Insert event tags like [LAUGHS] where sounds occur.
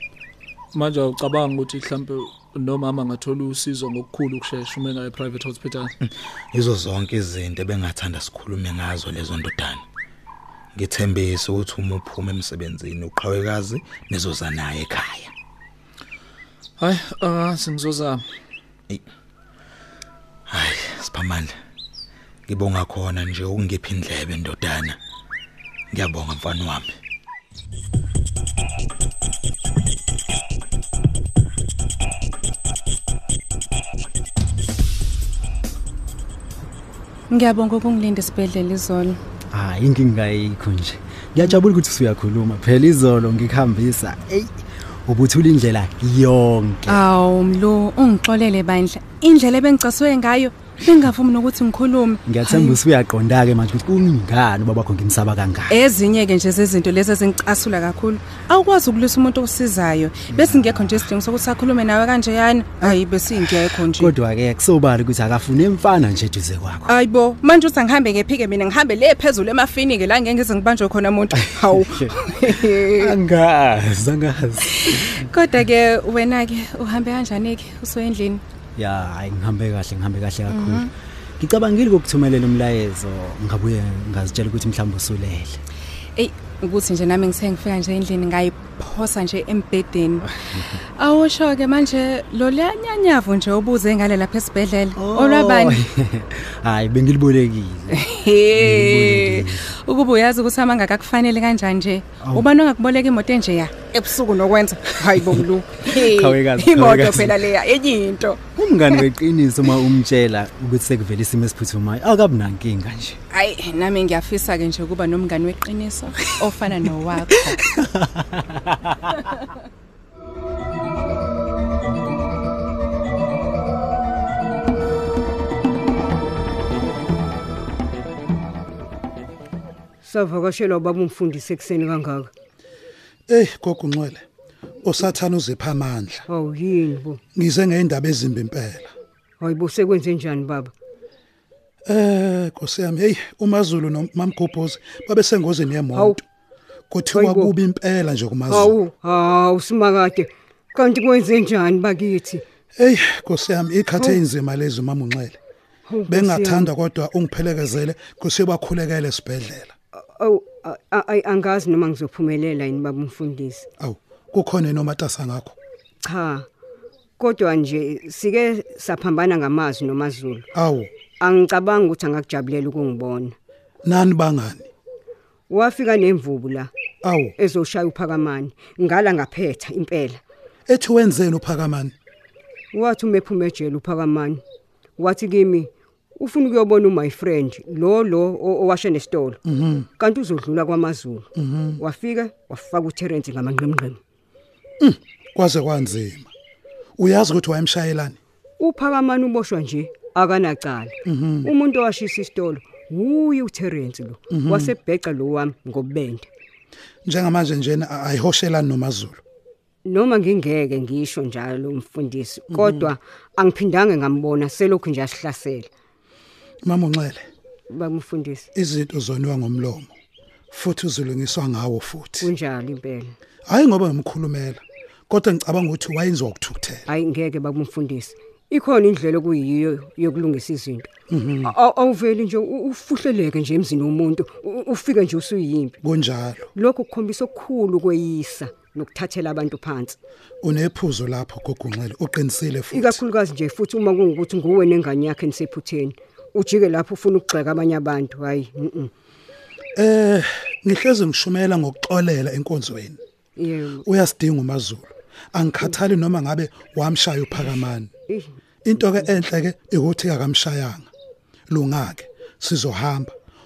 Manje awucabanga ukuthi mhlambe nomama angathola usizo ngokukhulu ukusheshsha uma engaye private hospital. yizo zonke izinto ebengathanda sikhulume ngazo lezo ndodana ngithembise ukuthi uma uphuma emsebenzini uqhawekazi nizoza naye ekhaya Hayi, ah singizozama. hayi siphamandla ngibonga khona nje ukungipha indlebe ndodana ngiyabonga mfana wami Ngiyabonga ukungilinda esibedlela izolo. hayi ingingayikho nje Ah, ngiyajabula ukuthi usuyakhuluma phela izolo ngikuhambisa eyi ubuthula indlela yonke Awu Mlo, ungixolele bandla. Indlela ebengicaswe ngayo bengavumi nokuthi ngikhulume. ngiyathemba usuyaqonda-ke manje ukuthi kungani ubabakho ngimsaba Eh. kangani Ezinye ke nje zezinto lezi ezingicasula kakhulu. Awukwazi ukulisa umuntu okusizayo. Bese ngekho nje isidingo sokuthi sakhulume nawe kanje yani. Hayi bese ngiyekho nje. kodwa-ke kusobala ukuthi akafune mfana nje eduze kwakho Ayibo, manje uthi angihambe ngephike mina ngihambe le phezulu emafini ke la ngeke ngize ngibanjwe khona umuntu. Hawu. angazi angazi [LAUGHS] Kodwa ke wena ke uhambe kanjani ke usendlini? ya hayi ngihambe kahle ngihambe kahle kakhulu ngicabangile kokuthumelela umlayezo ngabuye ngazitshela ukuthi mhlawumbe usulele [LAUGHS] Ey, ukuthi nje nami ngisengifika nje endlini ngayiphosa nje embedeni. Awusho ke manje lo lanyanyavu nje obuze ngale lapha esibedlela. Oh. Olwabani? hayi bengilibolekile Hey. Ukuba uyazi ukuthi amanga akakufanele kanjani nje. Ubani ongakuboleka imoto enje ya? Ebusuku nokwenza. Hayi bomlu. Qhawekazi, Imoto qhawekazi. phela leya enyinto. umngane weqiniso uma umtshela ukuthi sekuvele isimo esiphuthumayo akabinankinga nje Hayi nami ngiyafisa ke nje ukuba nomngani weqiniso ofana nowakho. [LAUGHS] savakashelwa ubaba umfundisi ekuseni kangaka Ey gogo Nxele, usathana uzipha amandla. awu yini bo Ngize ngeindaba ezimbi impela. hayi bo sekwenze njani baba Eh Nkosi yami, hey uMazulu noMamgobhozi babesengozini Hawu. yemoto. Kuthiwa Hayi bo. kuba impela nje kuMazulu. hawu hawu simakade kanti kwenze njani bakithi Hey Nkosi yami, ikhathe inzima lezi uMama uNxele. Hawu, Nkosi Bengathanda kodwa ungiphelekezele kusiyo bakhulekele esibhedlela. yami. awu a- a- ayi, angazi noma ngizophumelela yini baba umfundisi Awu, kukhona nomatasa ngakho. cha kodwa nje sike saphambana ngamazwi nomazulu Awu, angicabangi ukuthi angakujabulela ukungibona nani bangani? wafika nemvubu la Awu, ezoshaya uphakamani ngala ngaphetha impela ethi wenzeni uphakamani? wathi uma ephuma ejele uphakamani wathi kimi ufuna ukuyobona my friend lo lo o- owashe nesitolo kanti uzodlula kwamazulu wafika wafaka uTerence ngamanqemqem Kwaze kwanzima. Uyazi ukuthi wayemshayelani? uphakamani uboshwa nje akanacala umuntu owashisa isitolo uyi uTerence lo wasebheca lo wami ngobende Njengamanje njena a- ayihoshelani noMazulu. noma ngingeke ngisho njalo umfundisi kodwa angiphindange ngambona selokhu nje asihlasela Mama Nxele, bamfundisi izinto zoniwa ngomlomo futhi uzilungiswa ngawo futhi. kunjalo impela Hayi ngoba ngimkhulumela, kodwa ngicabanga ukuthi wayenziwa ukuthukuthela. hayi ngeke bakumfundisi ikhona indlela okuyiyo yokulungisa izinto Aw- awuveli nje u- ufuhleleke nje emzini womuntu u- ufike nje usuyimpi Kunjalo, lokho kukhombisa okukhulu kweyisa nokuthathela abantu phansi unephuzo lapho gogunxele, uqinisile futhi. ikakhulukazi nje futhi uma kungukuthi nguwe nengane yakhe nisephutheni ujike lapho ufuna ukugxeka abanye abantu hayi mm, mm. Eh, ngihlezi ngishumela ngokuxolela enkonzweni. Yebo. uyasidinga umaZulu angikhathali noma ngabe wamshaya uphakamani into ke enhle ke ukuthi akamshayanga lungake sizohamba